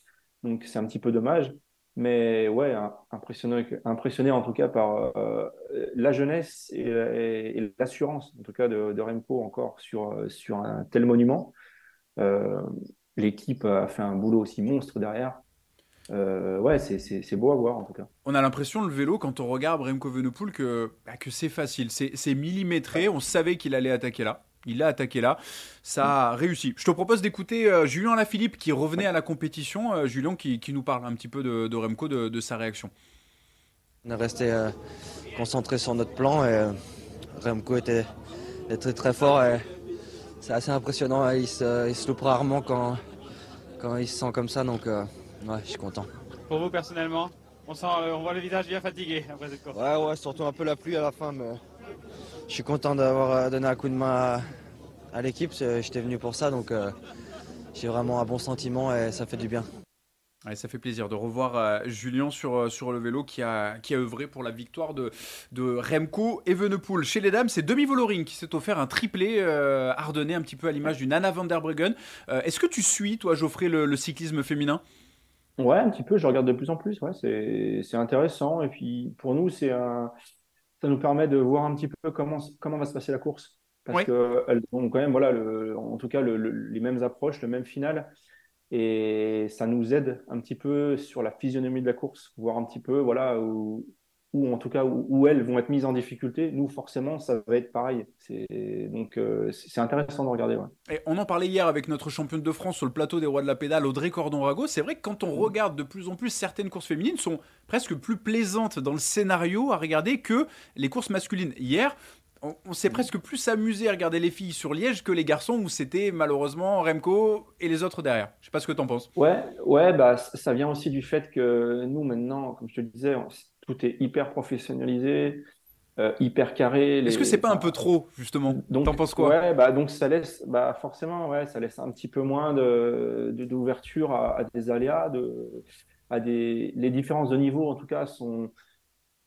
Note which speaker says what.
Speaker 1: Donc c'est un petit peu dommage. Mais ouais, impressionné, impressionné en tout cas par euh, la jeunesse et, l'assurance, en tout cas de, de, Remco encore sur, sur un tel monument. Euh, l'équipe a fait un boulot aussi monstre derrière. Euh, ouais, c'est beau à voir en tout cas.
Speaker 2: On a l'impression, le vélo, quand on regarde Remco Venepool, que, bah, que c'est facile. C'est millimétré. On savait qu'il allait attaquer là. Il a attaqué là. Ça a réussi. Je te propose d'écouter euh, Julien Lafilippe qui revenait à la compétition. Euh, Julien qui, qui, nous parle un petit peu de, Remco, de, sa réaction.
Speaker 3: On est resté euh, concentré sur notre plan et Remco était, très très fort. C'est assez impressionnant. Il se, il se, loupe rarement quand, quand il se sent comme ça. Donc ouais, je suis content.
Speaker 4: Pour vous personnellement, on, sent, on voit le visage bien fatigué après cette course.
Speaker 3: Ouais, ouais, surtout un peu la pluie à la fin. Mais je suis content d'avoir euh, donné un coup de main à, l'équipe. J'étais venu pour ça, donc euh, j'ai vraiment un bon sentiment et ça fait du bien.
Speaker 2: ça fait plaisir de revoir euh, Julien sur, sur le vélo qui a, qui a œuvré pour la victoire de, de Remco Evenepoel. Chez les dames, c'est Demi Voloring qui s'est offert un triplé ardennais, un petit peu à l'image d'une Anna van der Breggen. Est-ce que tu suis, toi, Geoffrey, le, cyclisme féminin?
Speaker 1: Ouais, un petit peu, je regarde de plus en plus. Ouais, c'est intéressant. Et puis, pour nous, c'est un ça nous permet de voir un petit peu comment, comment va se passer la course. Parce qu'elles ont quand même, voilà, le, en tout cas, les mêmes approches, le même final. Et ça nous aide un petit peu sur la physionomie de la course, voir un petit peu, voilà, où, ou en tout cas où, elles vont être mises en difficulté, nous forcément ça va être pareil. Donc euh, c'est intéressant de regarder.
Speaker 2: Et on en parlait hier avec notre championne de France sur le plateau des Rois de la Pédale, Audrey Cordon-Rago. C'est vrai que quand on regarde de plus en plus certaines courses féminines sont presque plus plaisantes dans le scénario à regarder que les courses masculines. Hier, on, s'est presque plus amusé à regarder les filles sur Liège que les garçons où c'était malheureusement Remco et les autres derrière. Je sais pas ce que tu en penses.
Speaker 1: Ouais, ouais, bah ça vient aussi du fait que nous maintenant, comme je te disais, tout est hyper professionnalisé, euh, hyper carré.
Speaker 2: Est-ce que c'est pas un peu trop justement? T'en penses quoi?
Speaker 1: Ouais, bah donc ça laisse, bah forcément, ouais, ça laisse un petit peu moins de d'ouverture à, des aléas, de, à des les différences de niveau en tout cas sont